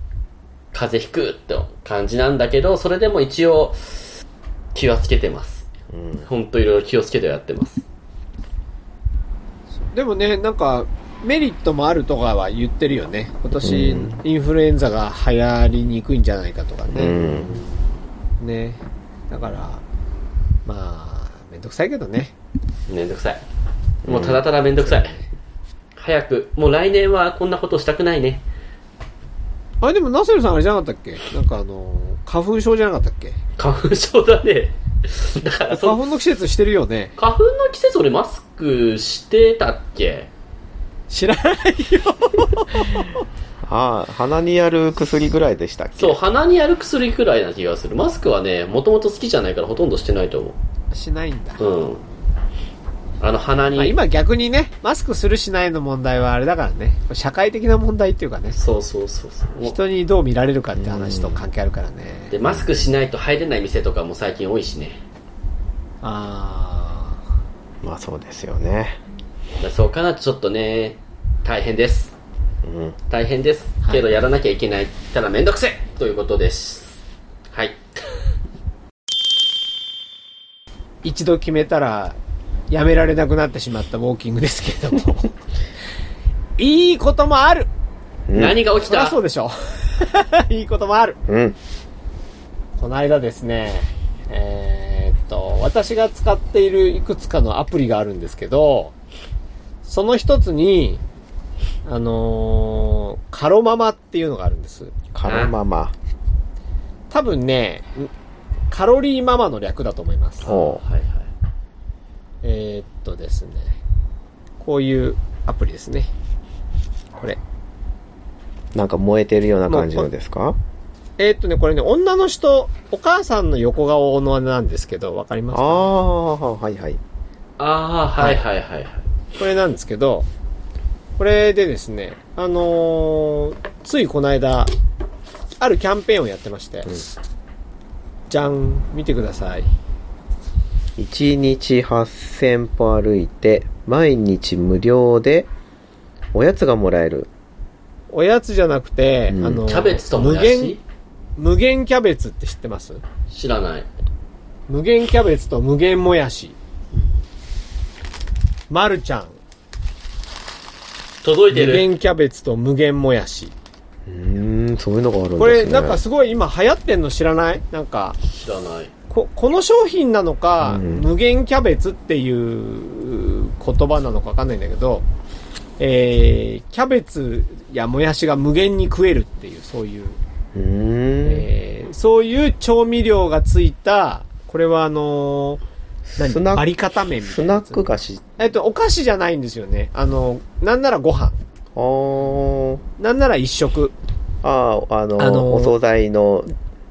風邪ひくって感じなんだけど、それでも一応気はつけてます。ほんといろいろ気をつけてやってます。でもね、なんか、メリットもあるとかは言ってるよね。今年、うんインフルエンザが流行りにくいんじゃないかとか うね。ん。ね。だから、まあ、めんどくさいけどね。めんどくさい。もうただただめんどくさい。早く、もう来年はこんなことしたくないね。あれでも、ナセルさんあれじゃなかったっけなんかあの、花粉症じゃなかったっけ花粉症だね。 だから花その粉の季節してるよね。花粉の季節俺マスクしてたっけ知らないああ、鼻にやる薬ぐらいでしたっけそう、鼻にやる薬くらいな気がする。マスクはね、もともと好きじゃないからほとんどしてないと思しないんだ。う。うん。あの、鼻まあ、に。今逆にね、マスクするしないの問題はあれだからね。これ社会的な問題っていうかね。そうそうそうそう。もう人にどう見られるかって話と関係あるからね。で、マスクしないと入れない店とかも最近多いしね。あー。まあそうですよね。だからそうかなとちょっとね、大変です。うん。大変です。けどやらなきゃいけない。ただめんどくせえということです。はい。一度決めたらやめられなくなってしまったウォーキングですけれ どもいいこともあるうん何が起きそりゃたそうでしょ いいこともあるうん。この間ですねえーっと私が使っているいくつかのアプリがあるんですけどその一つにあのーカロママっていうのがあるんですカロママ。多分ねんカロリーママの略だと思いますほはいはい。えーっとですね。こういうアプリですね。これ。う。なんか燃えてるような感じのですかえーっとね、これね、女の人、お母さんの横顔のなんですけど、わかりまあすかあ、はいはい。ああ、はいはいはいはい。これなんですけど、これでですね、あのーついこの間、あるキャンペーンをやってまして、じゃん、見てください。 1日8000歩歩いて、毎日無料で、おやつがもらえる。おやつじゃなくて、うんあのーキャベツとも無や限し、無限キャベツって知ってます知らない。無限キャベツと無限もやし。まるちゃん。届いて無る。限キャベツと無限もやし。うーん、そういうのがあるんですね。これ、なんかすごい今流行ってんの知らないなんか、知らない。こ、この商品なのか、うん無限キャベツっていう言葉なのかわかんないんだけど、えー、キャベツやもやしが無限に食えるっていう、そういう、うーん。えー、そういう調味料がついた、これはあのー、スナッ何クあり方麺みたスいなナやつ。ック菓子。えっと、お菓子じゃないんですよね。あの、なんならご飯。あーなんなら一食。あー、あの、あのお惣菜の